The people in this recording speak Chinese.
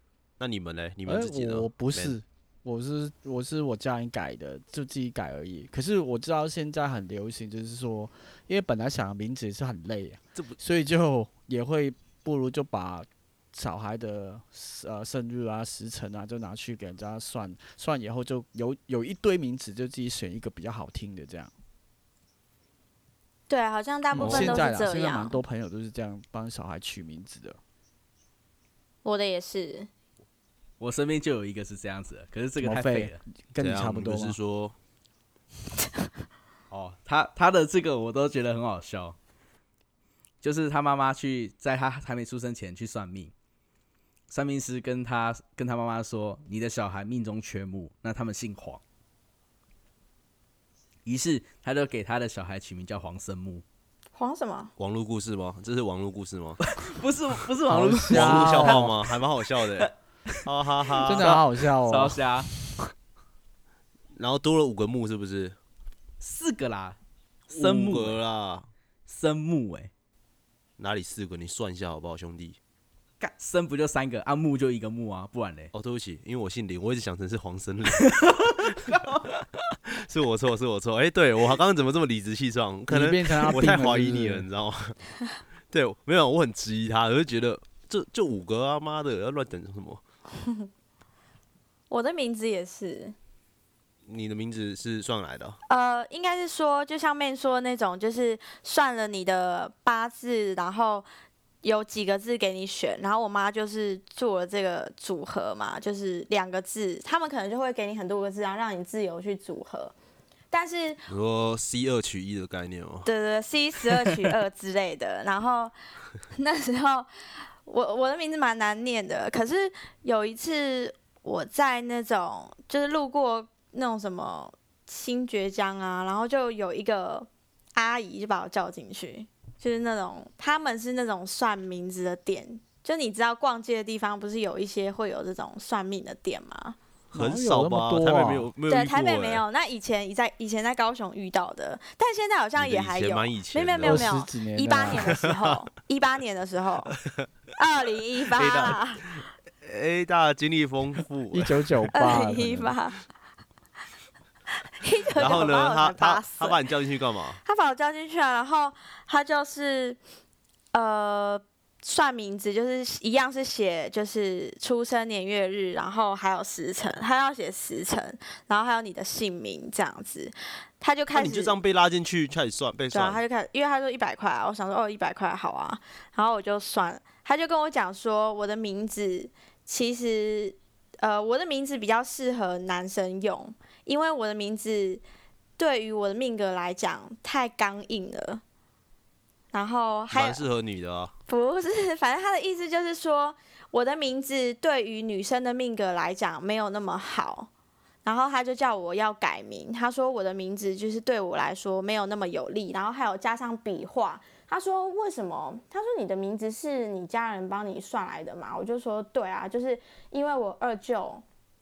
那你们嘞？你们哎自己呢？我不 Man 是，我是我是我家人改的，就自己改而已。可是我知道现在很流行，就是说，因为本来想名字也是很累、啊，这不所以就也会不如就把小孩的呃生日啊、时辰啊，就拿去给人家算算，以后就有有一堆名字，就自己选一个比较好听的这样。对啊，好像大部哦分现都在是啦，这现在蛮样，多朋友都是这样帮小孩取名字的。我的也是，我身边就有一个是这样子的，可是这个怎么太废废了。跟你怎样差不多啊你是吗？说哦，他他的这个我都觉得很好笑，就是他妈妈去在他还没出生前去算命，算命师跟他跟他妈妈说，你的小孩命中缺木，那他们姓黄，于是他就给他的小孩取名叫黄生木，黄什么？网络故事吗？这是网络故事 吗？不是不是网络，好网络笑笑话哦吗？还蛮好笑的、欸，哈哈哈。真的好好笑烧哦！虾然后多了五个木，是不是？四个啦，生五木个欸啦，生木哎、欸，哪里四个？你算一下好不好，兄弟？干生不就三个啊，木就一个木啊，不然嘞，哦，对不起，因为我姓林，我一直想成是黄森林， 是我错，是我错。哎、对我刚刚怎么这么理直气壮？可你能变成阿我斌太了怀是疑不你是了，你知道吗？ 对，没有，我很质疑他，我就觉得这这五个啊，妈的，要乱整什么？我的名字也是，你的名字是算来的啊、呃，应该是说，就像面说的那种，就是算了你的八字，然后有几个字给你选，然后我妈就是做了这个组合嘛，就是两个字，他们可能就会给你很多个字，然后让你自由去组合。但是，你说 C 二取一的概念哦。对 对对，C 十二取 二之类的。然后那时候我我的名字蛮难念的，可是有一次我在那种就是路过那种什么新觉江啊，然后就有一个阿姨就把我叫进去，就是那种他们是那种算名字的店，就你知道逛街的地方不是有一些会有这种算命的店吗？很哪有少那吧？么多台北啊没有没有对，遇台北过没欸，有。那以前在以前在高雄遇到的，但现在好像你的也以还前有。蛮以前没的有没有二没有十几年一了啊八 年的 时候，一八年的时候，二零一八黑道啦， A 哎大经历丰富一欸，九九八，二零呃一八，一九然后九八呢，他我才八他他岁。把你叫进去干嘛？他把我叫进去了，啊然后他就是呃算名字，就是一样是写就是出生年月日，然后还有时辰，他要写时辰，然后还有你的姓名这样子，他就那开啊哦你始就这样被拉进去开始算被对啊，他算，就开始，因为他说一百块啊，我想说哦一百块好啊，然后我就算，他就跟我讲说我的名字其实呃我的名字比较适合男生用，因为我的名字对于我的命格来讲太刚硬了。然后还有蛮适合你的啊。不是， 反正他的意思就是说，我的名字对于女生的命格来讲没有那么好，然后他就叫我要改名。他说我的名字就是对我来说没有那么有利，然后还有加上笔画。他说为什么？他说你的名字是你家人帮你算来的嘛？我就说对啊，就是因为我二舅。